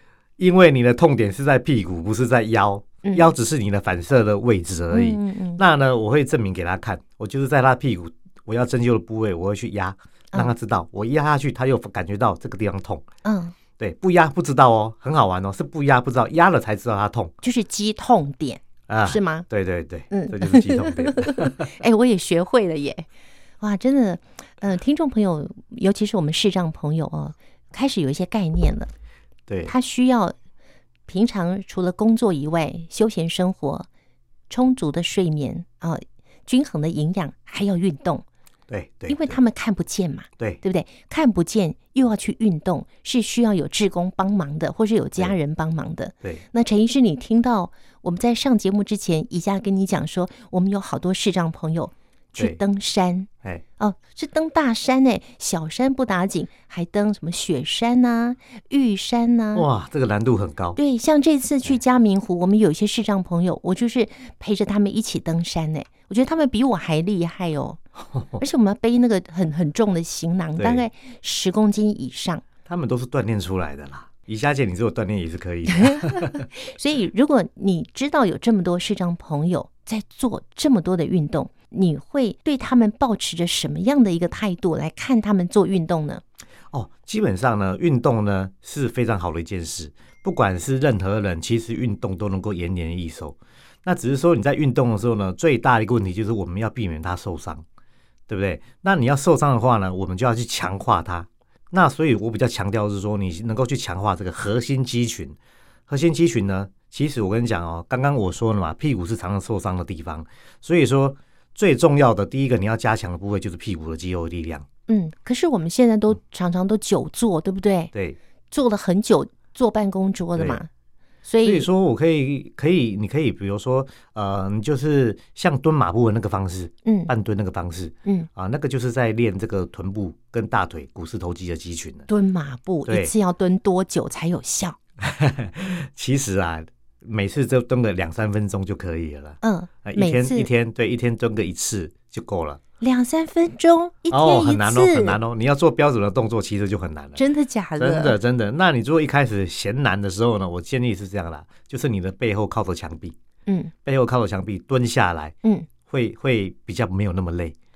因为你的痛点是在屁股，不是在腰，？”腰只是你的反射的位置而已。嗯嗯那呢，我会证明给他看，我就是在他屁股，我要针灸的部位，我会去压，让他知道，我压下去，他又感觉到这个地方痛。嗯，对，不压不知道哦，很好玩哦，是不压不知道，压了才知道它痛就是肌痛点啊。是吗？对对对，嗯这就是肌痛 点。哎，我也学会了耶！哇，真的，呃，听众朋友，尤其是我们视障朋友哦，开始有一些概念了。对他需要平常除了工作以外，休闲生活、充足的睡眠啊、均衡的营养，还要运动，对对，因为他们看不见嘛。对对不对？看不见又要去运动，是需要有志工帮忙的，或是有家对人帮忙的。对那陈医师，你听到我们在上节目之前，宜家跟你讲说，我们有好多视障朋友去对登山哎，哦，是登大山哎，小山不打紧，还登什么雪山呐、玉山啊呐、哇，这个难度很高。对，像这次去嘉明湖，我们有一些视障朋友，我就是陪着他们一起登山呢。我觉得他们比我还厉害 哦，而且我们要背那个很很重的行囊，对大概十公斤以上。他们都是锻炼出来的啦。宜家姐，你这种锻炼也是可以的。所以，如果你知道有这么多视障朋友在做这么多的运动，你会对他们保持着什么样的一个态度来看他们做运动呢？哦，基本上呢，运动呢是非常好的一件事，不管是任何人，其实运动都能够延年益寿。那只是说你在运动的时候呢，最大的一个问题就是我们要避免它受伤，对不对？那你要受伤的话呢，我们就要去强化它。那所以我比较强调是说，你能够去强化这个核心肌群。核心肌群呢，其实我跟你讲哦，刚刚我说了嘛，屁股是常常受伤的地方，所以说最重要的第一个你要加强的部位就是屁股的肌肉力量。嗯，可是我们现在嗯都常常都久坐，对不对？对，坐了很久，坐办公桌的对嘛，所所以以说，我可以可以，你可以比如说，呃，你就是像蹲马步的那个方式，嗯半蹲那个方式嗯，啊，那个就是在练这个臀部跟大腿股四头肌的肌群了。蹲马步一对次要蹲多久才有效？其实啊，每次就蹲个两三分钟就可以了啦，嗯啊，，一每天次一天对，一天蹲个一次就够了。两三分钟，一天一哦，次，很难哦，很难哦，你要做标准的动作，其实就很难了。真的假的？真的，真的，那你如果一开始嫌难的时候呢，我建议是这样啦，就是你的背后靠着墙壁，嗯背后靠着墙壁蹲下来，嗯，会会比较没有那么累，